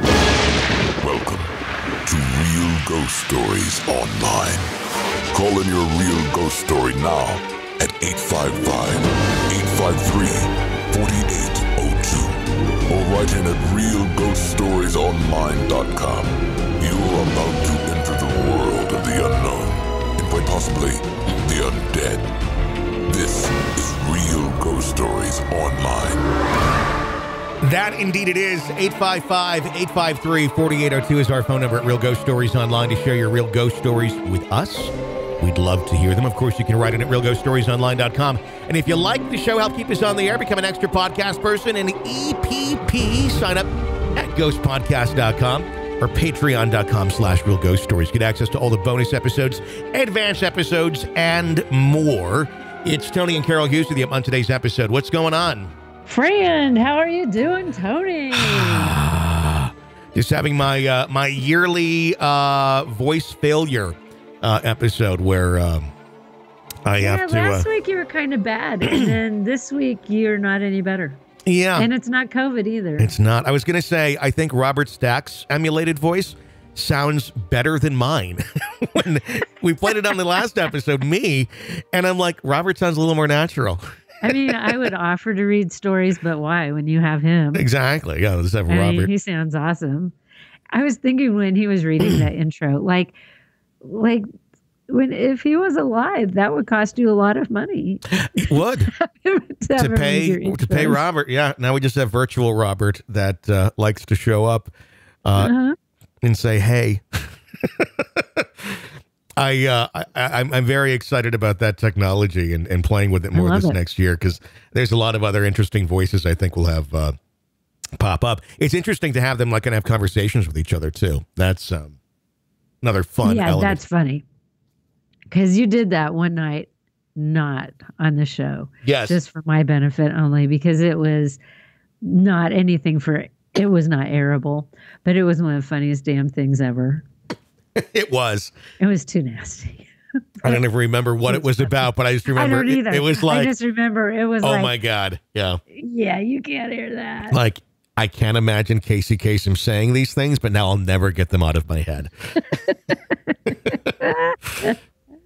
Welcome to Real Ghost Stories Online. Call in your real ghost story now at 855 853 4802 or write in at realghoststoriesonline.com. You are about to enter the world of the unknown and quite possibly the undead. This is Real Ghost Stories Online. That indeed it is. 855 853 4802 is our phone number at Real Ghost Stories Online to share your real ghost stories with us. We'd love to hear them. Of course, you can write in at realghoststoriesonline.com. And if you like the show, help keep us on the air, become an extra podcast person, and EPP, sign up at ghostpodcast.com or patreon.com slash real ghost stories. Get access to all the bonus episodes, advance episodes, and more. It's Tony and Carol Hughes with you on today's episode. What's going on? Friend, how are you doing, Tony? Just having my uh, my yearly uh, voice failure uh, episode where um, I yeah, have to. last uh, week you were kind of bad, and then this week you're not any better. yeah, And it's not COVID either. it's not. I was going to say I think Robert Stack's emulated voice sounds better than mine. when we played it on the last episode, me, and I'm like Robert sounds a little more natural. I mean, I would offer to read stories, but why when you have him? Exactly. Yeah, let's have I mean, Robert. he sounds awesome. I was thinking when he was reading that intro, like, like when if he was alive, that would cost you a lot of money Would to, to pay to pay. Robert. Yeah. Now we just have virtual Robert that uh, likes to show up uh, Uh-huh. and say, "Hey." I, uh, I I'm I'm very excited about that technology and, and playing with it more this it. next year because there's a lot of other interesting voices I think we'll have uh, pop up. It's interesting to have them like and have conversations with each other too. That's um, another fun yeah, element. that's funny. Because you did that one night, not on the show, yes, just for my benefit only, because it was not anything for. It was not airable, but it was one of the funniest damn things ever. it was. It was too nasty. I don't even remember what it was about, but I just I remember don't it, either. it was I like, just remember it was oh like, my god, yeah. yeah, you can't hear that. Like I can't imagine Casey Kasem saying these things, but now I'll never get them out of my head.